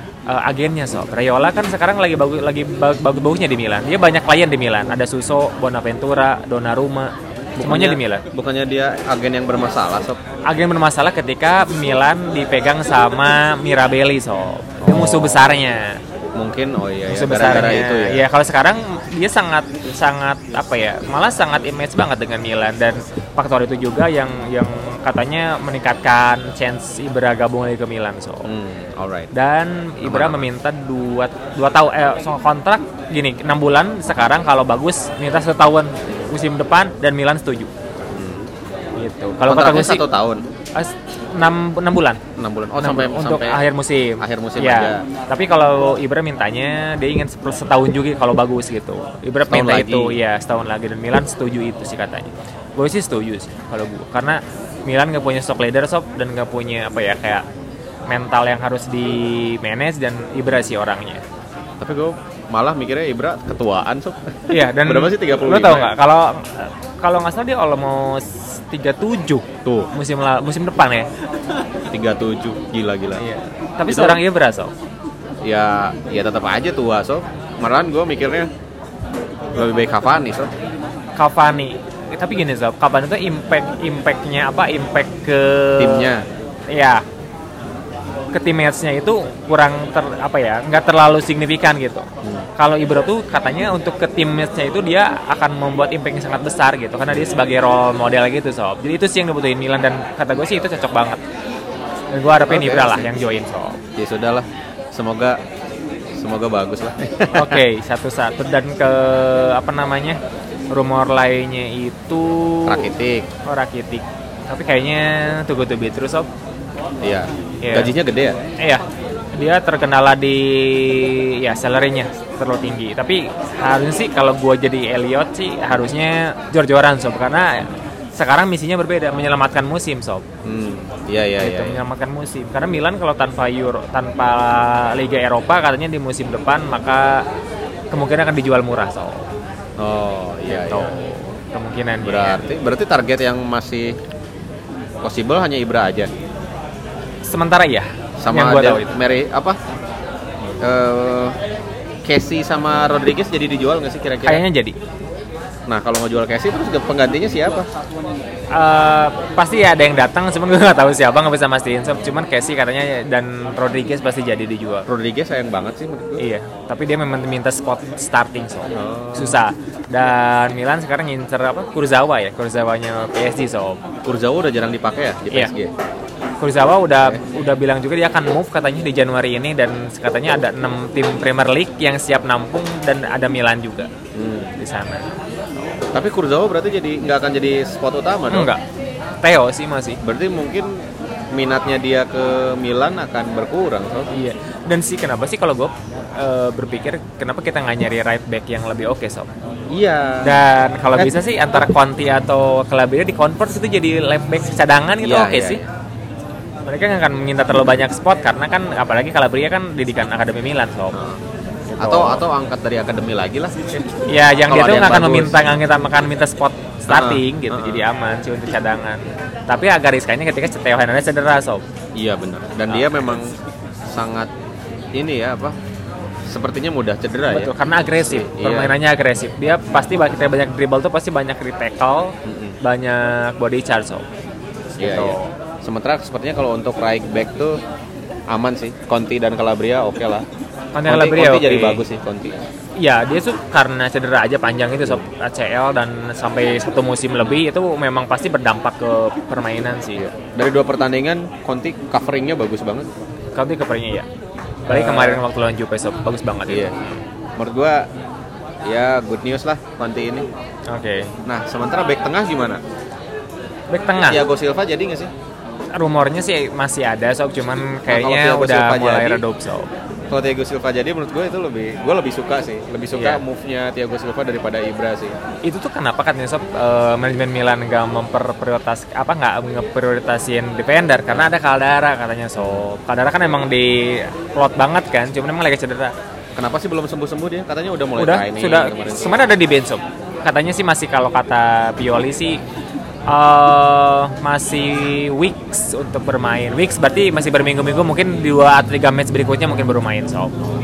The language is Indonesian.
eh, agennya sob Rayola kan sekarang lagi bagus lagi bagus bagusnya di Milan dia banyak klien di Milan ada Suso Bonaventura Donnarumma semuanya di Milan Bukannya dia agen yang bermasalah sob. agen bermasalah ketika Milan dipegang sama Mirabelli sob itu musuh besarnya Mungkin oh iya ya musuh besarnya gara-gara itu ya. kalau sekarang dia sangat sangat apa ya malah sangat image banget dengan Milan dan faktor itu juga yang yang katanya meningkatkan chance Ibra gabung lagi ke Milan sob Hmm, alright. dan Ibra meminta dua dua tahun eh, so- kontrak gini enam bulan sekarang kalau bagus minta setahun musim depan dan Milan setuju gitu. Kalau Hmm. kata Kontraknya gue sih satu tahun, 6 6 bulan. enam bulan. Oh Enam sampai bulan Nah, untuk sampai akhir musim. akhir musim ya. aja. Tapi kalau Ibra mintanya dia ingin seper- setahun juga kalau bagus gitu. Ibra Setahun minta lagi. itu ya setahun lagi dan Milan setuju itu sih katanya. Gue sih setuju sih kalau gue karena Milan nggak punya stock leader sob dan nggak punya apa ya kayak mental yang harus di manage dan Ibra sih orangnya. Tapi gue malah mikirnya Ibra ketuaan sob. Iya dan berapa sih 35? Lo tau nggak kalau kalau nggak salah dia almost 37 Tuh, musim la- musim depan ya. 37 gila gila. Iya. Tapi Itu- seorang Ibra sob. Ya ya tetap aja tua sob. Malahan gue mikirnya lebih baik Cavani sob. Cavani. Eh, Tapi gini Sob, Cavani itu impact impactnya apa? Impact ke Timnya. Iya. Ke teammates-nya itu kurang ter apa ya? nggak terlalu signifikan gitu. Hmm. Kalau Ibra tuh katanya untuk ke teammates-nya itu dia akan membuat impact yang sangat besar gitu karena dia sebagai role model gitu Sob. Jadi itu sih yang dibutuhin Milan dan kata gue sih itu cocok banget. Dan gue harapin Oke, Ibra lah sih. yang join Sob. Ya sudahlah. Semoga semoga bagus lah. Oke, satu-satu dan ke apa namanya? Rumor lainnya itu Rakitic. Oh Rakitic. Tapi kayaknya tuh gue terus sob. Iya. Iya. Gajinya gede ya? Iya. Dia terkendala di ya salary-nya terlalu tinggi. Tapi harusnya sih kalau gue jadi Elliot sih harusnya jor-joran sob karena sekarang misinya berbeda menyelamatkan musim sob. Hmm. Iya iya iya. Gitu, iya. menyelamatkan musim. Karena Milan kalau tanpa Euro, tanpa Liga Eropa katanya di musim depan maka kemungkinan akan dijual murah sob. Oh iya Tuh, iya. kemungkinan Berarti berarti target yang masih possible hanya Ibra aja. sementara ya yang Sama gue Del- tahu itu. Mary apa? Eh Casey sama Rodriguez jadi dijual nggak sih kira-kira? Kayaknya jadi. Nah kalau mau jual Casey terus penggantinya siapa? Eh, pasti ada yang datang, cuman gue nggak tahu siapa nggak bisa mastiin. Sob. Cuman Casey katanya dan Rodriguez pasti jadi dijual. Rodriguez sayang banget sih menurut gue. Iya, tapi dia memang minta spot starting so Oh. susah. Dan Milan sekarang ngincer apa? Kurzawa ya, Kurzawanya PSG so. Kurzawa udah jarang dipakai ya di Iya. PSG. Kurzawa udah udah bilang juga dia akan move katanya di Januari ini dan katanya ada 6 tim Premier League yang siap nampung dan ada Milan juga Hmm. di sana. Tapi Kurzawa berarti jadi nggak akan jadi spot utama dong. Enggak. Theo sih masih. Berarti mungkin minatnya dia ke Milan akan berkurang. Sob. Iya. Dan sih kenapa sih kalau gue berpikir kenapa kita nggak nyari right back yang lebih oke sob? Iya. Dan kalau Kan- bisa sih antara Conti atau Calabria di convert itu jadi left back cadangan gitu Iya, oke iya, sih. iya. Mereka nggak akan minta terlalu banyak spot karena kan apalagi Calabria kan didikan akademi Milan sob. Nah. Gitu. Atau atau angkat dari akademi lagi lah. ya kalau ada yang yang dia tuh nggak akan bagus. Ah, meminta nggak kita akan minta spot starting Heeh, gitu heeh. jadi aman sih untuk cadangan. Tapi agak riskannya ketika Theo Hernandez cedera sob. Iya benar. Dan Nah. dia memang sangat ini ya apa? Sepertinya mudah cedera ya. Betul, karena agresif. Iya. Permainannya agresif. Dia pasti bak- kita banyak dribble tuh pasti banyak di tackle, Mm-mm. banyak body charge. Gitu. So. ya. Iya, iya. Sementara sepertinya kalau untuk right back tuh aman sih. Conti dan Calabria oke lah. Conte Conti Calabria ya, oke. jadi bagus sih Conti. Ya, dia tuh karena cedera aja panjang gitu, itu sob ACL dan sampai satu musim lebih itu memang pasti berdampak ke permainan sih. Iya. Dari dua pertandingan Conti coveringnya bagus banget. Kalau dia kepernya ya. Balik Eh. kemarin waktu lawan Juve sob bagus banget itu. Iya. Menurut gua ya good news lah Conti ini. Oke. Nah, sementara back tengah gimana? Back tengah. Thiago Silva jadi nggak sih? Rumornya sih masih ada sob, Thiago cuman kayaknya udah Silva mulai jadi, redup sob. Kalau Thiago Silva jadi menurut gue itu lebih gue lebih suka sih, lebih suka Iya. move-nya Thiago Silva daripada Ibra sih. itu tuh kenapa katanya sob eh, manajemen Milan nggak memperprioritas apa nggak ngeprioritasin defender karena ada Caldara katanya sob Caldara kan emang di plot banget kan cuman emang lagi cedera Kenapa sih belum sembuh-sembuh dia? Katanya udah mulai udah training sudah kemarin. sebenarnya ada di bench sob katanya sih masih kalau kata Pioli sih eh masih weeks untuk bermain weeks berarti masih berminggu-minggu mungkin dua atau tiga match berikutnya mungkin baru main sob